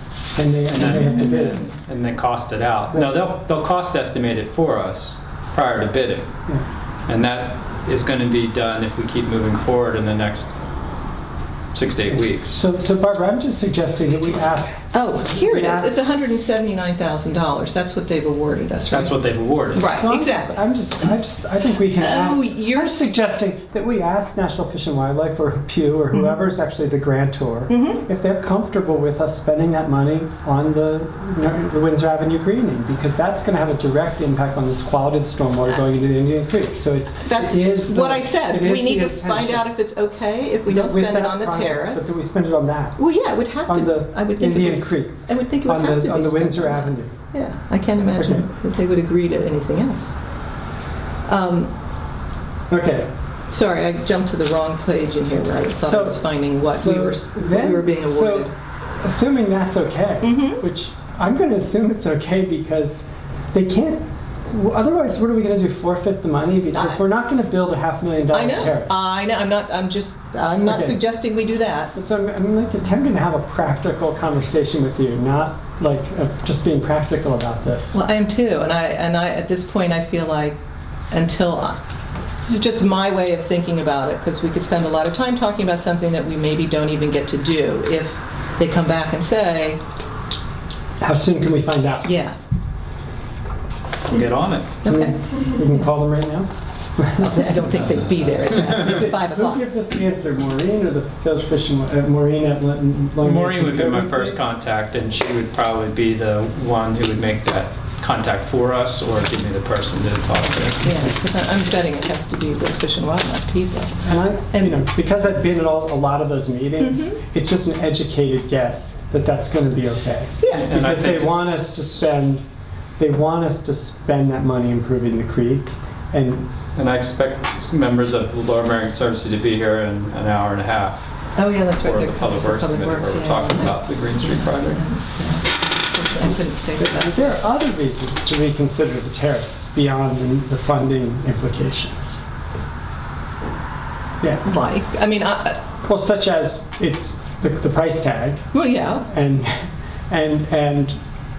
And they, and they have to and bid it. then, and then cost it out. No, they'll, they'll cost estimate it for us prior to bidding. And that is going to be done if we keep moving forward in the next six to eight weeks. So, so Barbara, I'm just suggesting that we ask, Oh, here it Yeah. is. It's $179,000. That's what they've awarded us, right? That's what they've awarded. so Right, I'm just, exactly. I'm just, I just, I think we can ask. Oh, you're I'm suggesting that we ask National Fish and Wildlife or Pew or Mm-hmm. whoever's actually the grantor, if they're comfortable with us spending that money on the, you know, the Windsor Avenue greening, because that's gonna have a direct impact on this quality of stormwater going into the Indian Creek, so it's. it That's is the- what I said. it is We need the to find intention. out if it's okay, if we don't With spend it that on the project, But terrace. do we spend it on that, Well, yeah, it would have on to, the I would think Indian it would, Creek, I would think it would on have to be the, on the spent Windsor on that. Avenue? Yeah, I can't imagine that they would agree to anything else. Um, Okay, Sorry, I jumped to the wrong page in here where I thought I So- was finding what we so were, what then- we were being so awarded. assuming that's okay, Mhm. which I'm going to assume it's okay because they can't. w- Otherwise, what are we going to do? Forfeit the money because I- we're not going to build a half million dollar I know. Uh, terrace. I know. I'm not. I'm just. I'm not Okay. suggesting we do that. so I'm, I'm like attempting to have a practical conversation with you, not like uh, just being practical about this. Well, I am too, and I and I at this point I feel like until I, this is just my way of thinking about it because we could spend a lot of time talking about something that we maybe don't even get to do if they come back and say, How soon can we find out? yeah, We'll get on it. Can okay. we, we can call them right now. I don't think they'd be there. at that. It's five o'clock. Who gives us the answer, Maureen or the fish fishing? Uh, Maureen at Long Long Bay Maureen would be my Conservancy? first contact and she would probably be the one who would make that contact for us or give me the person to talk to. Yeah, because I'm betting it has to be the Fish and Wildlife people. And I, you know, because I've been at all, a lot of those meetings, it's just an educated guess that that's going to be okay. Yeah. And I Because they think- want us to spend, they want us to spend that money improving the creek. And And I expect members of the Lower Merion Conservancy to be here in an hour and a half Oh, yeah, that's right. for they're- the Public Works Committee where we're yeah. talking about the Green Street project. I couldn't stay with that. there are other reasons to reconsider the tariffs beyond the- the funding implications. Yeah, Like, I mean, I, well, such as it's the, the price tag. well, yeah, and and and